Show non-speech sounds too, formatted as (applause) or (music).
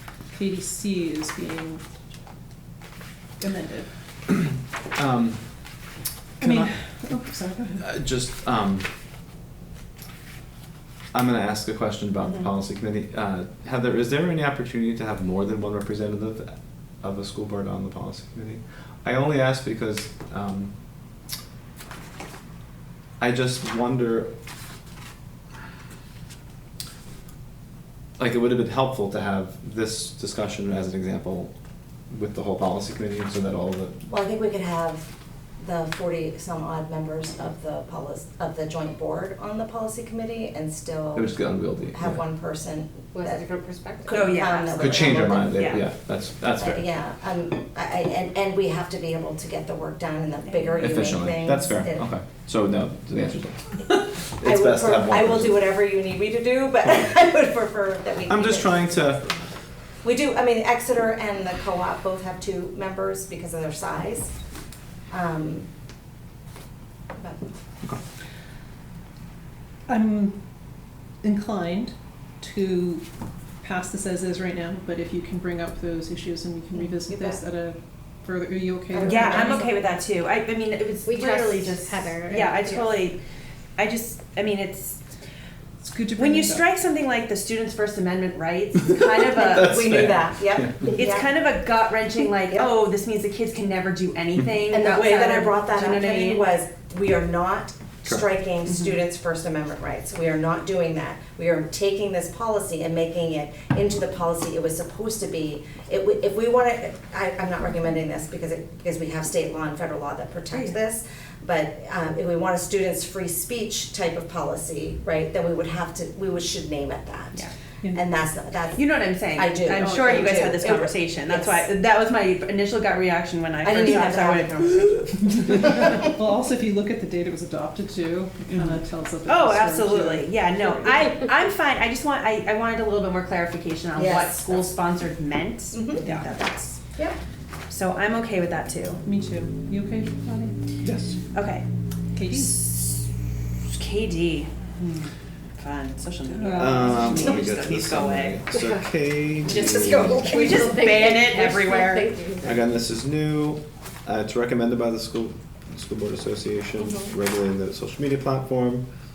KDC is being amended. Um, I can I, mean, oh, sorry, go ahead. uh, just, um, I'm gonna ask a question about Mm-hmm. the policy committee. Uh, Heather, is there any opportunity to have more than one representative of a school board on the policy committee? I only ask because, um, I just wonder, like, it would have been helpful to have this discussion as an example with the whole policy committee so that all the well, I think we could have the forty-some odd members of the policy, of the joint board on the policy committee and still It would just get unwieldy. have yeah. one person Was a that different perspective. Oh, could come that Could would change our handle mind, them. yeah, yeah, that's, that's Uh, fair. Yeah, um, I, I- and, and we have to be able to get the work done and the bigger you make things. Efficiently, that's fair, it- okay. So no, the (laughs) answer's no. I It's would best to pref- have one I will person. do whatever you need me to do, but (laughs) I would prefer that we. I'm just keep it- trying to, We do, I mean, Exeter and the co-op both have two members because of their size. Um, (laughs) but I'm inclined to pass this as is right now, but if you can bring up those issues and we can Mm, you revisit this bet. at a further, are you okay? Yeah, with Yeah, that? I'm okay with that too. I, I mean, it was We trust literally just Heather. Yeah, I Yeah. totally. I just, I mean, it's It's good to bring when you it up. strike something like the Students' First Amendment rights, it's kind of a. That's We knew fair. that, yep. It's (laughs) yeah. kind of a gut wrenching, like, Yeah. oh, this means the kids can never do anything. And the way that I brought that Do you know up what I Kenny, mean? Mm-hmm. was, we are not Correct. striking students' First Amendment rights. We are not doing that. We are taking this policy and making it into the policy it was supposed to be. It, w- if we want to, I, I'm not recommending this because it, because we have state law and federal law that protects Right. this. But, um, if we want a student's free speech type of policy, right, then we would have to, we would, should name it that. Yeah. Yeah. And that's, that's, You know what I'm saying? I do. I'm Oh, sure I you guys do. had this It- conversation. That's yes. why that was my initial gut reaction when I, I didn't first even saw have it. to have a conversation. Well, also, if you look at the date it was adopted to, it kind Mm-hmm. of tells us. Oh, absolutely. Yeah, no, (laughs) I, I'm fine. I just want, I, I wanted a little bit more clarification on what Yes. school sponsored meant. Mhm. I think that that's, Yep. so I'm okay with that too. Me too. You okay, Bonnie? yes. Okay. Katie? S- KD. Hmm, Fun, social media. Um, let Just me get don't to the Hmm. need to go summary. away. So Just (laughs) KD, Can we just ban it everywhere? again, this is new. Uh, it's recommended by the school, school board association, regulating the social media platform.